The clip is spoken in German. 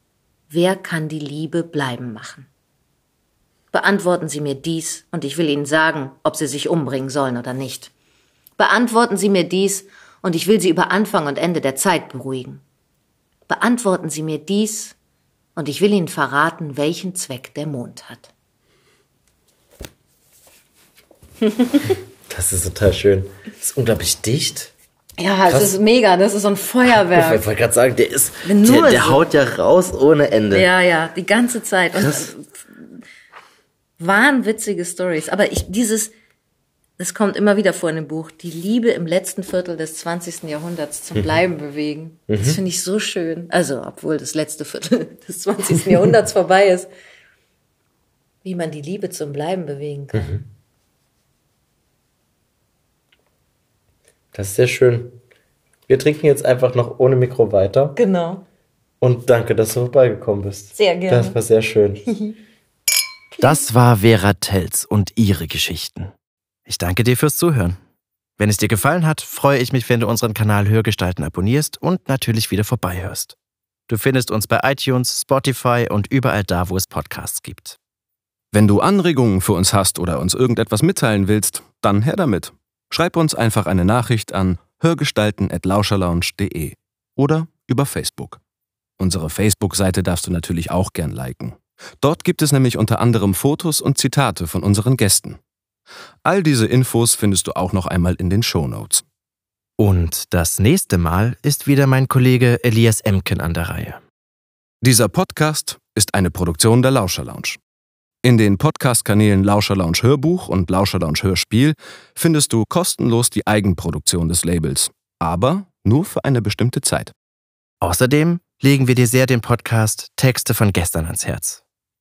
wer kann die Liebe bleiben machen? Beantworten Sie mir dies und ich will Ihnen sagen, ob Sie sich umbringen sollen oder nicht. Beantworten Sie mir dies und ich will Sie über Anfang und Ende der Zeit beruhigen. Beantworten Sie mir dies und ich will Ihnen verraten, welchen Zweck der Mond hat. Das ist total schön. Das ist unglaublich dicht. Ja, es ist mega, das ist so ein Feuerwerk. Ich wollte gerade sagen, der ist, der, der so- haut ja raus ohne Ende. Ja, ja, die ganze Zeit. Und Krass. wahnwitzige Stories. Aber ich, dieses, das kommt immer wieder vor in dem Buch, die Liebe im letzten Viertel des 20. Jahrhunderts zum Bleiben bewegen. Das finde ich so schön. Also, obwohl das letzte Viertel des 20. Jahrhunderts vorbei ist. Wie man die Liebe zum Bleiben bewegen kann. Das ist sehr schön. Wir trinken jetzt einfach noch ohne Mikro weiter. Genau. Und danke, dass du vorbeigekommen bist. Sehr gerne. Das war sehr schön. Das war Vera Telz und ihre Geschichten. Ich danke dir fürs Zuhören. Wenn es dir gefallen hat, freue ich mich, wenn du unseren Kanal Hörgestalten abonnierst und natürlich wieder vorbeihörst. Du findest uns bei iTunes, Spotify und überall da, wo es Podcasts gibt. Wenn du Anregungen für uns hast oder uns irgendetwas mitteilen willst, dann her damit. Schreib uns einfach eine Nachricht an hörgestalten.lauscherlounge.de oder über Facebook. Unsere Facebook-Seite darfst du natürlich auch gern liken. Dort gibt es nämlich unter anderem Fotos und Zitate von unseren Gästen. All diese Infos findest du auch noch einmal in den Shownotes. Und das nächste Mal ist wieder mein Kollege Elias Emken an der Reihe. Dieser Podcast ist eine Produktion der Lauscher Lounge. In den Podcast-Kanälen Lauscher Lounge Hörbuch und Lauscher Lounge Hörspiel findest du kostenlos die Eigenproduktion des Labels, aber nur für eine bestimmte Zeit. Außerdem legen wir dir sehr den Podcast Texte von gestern ans Herz.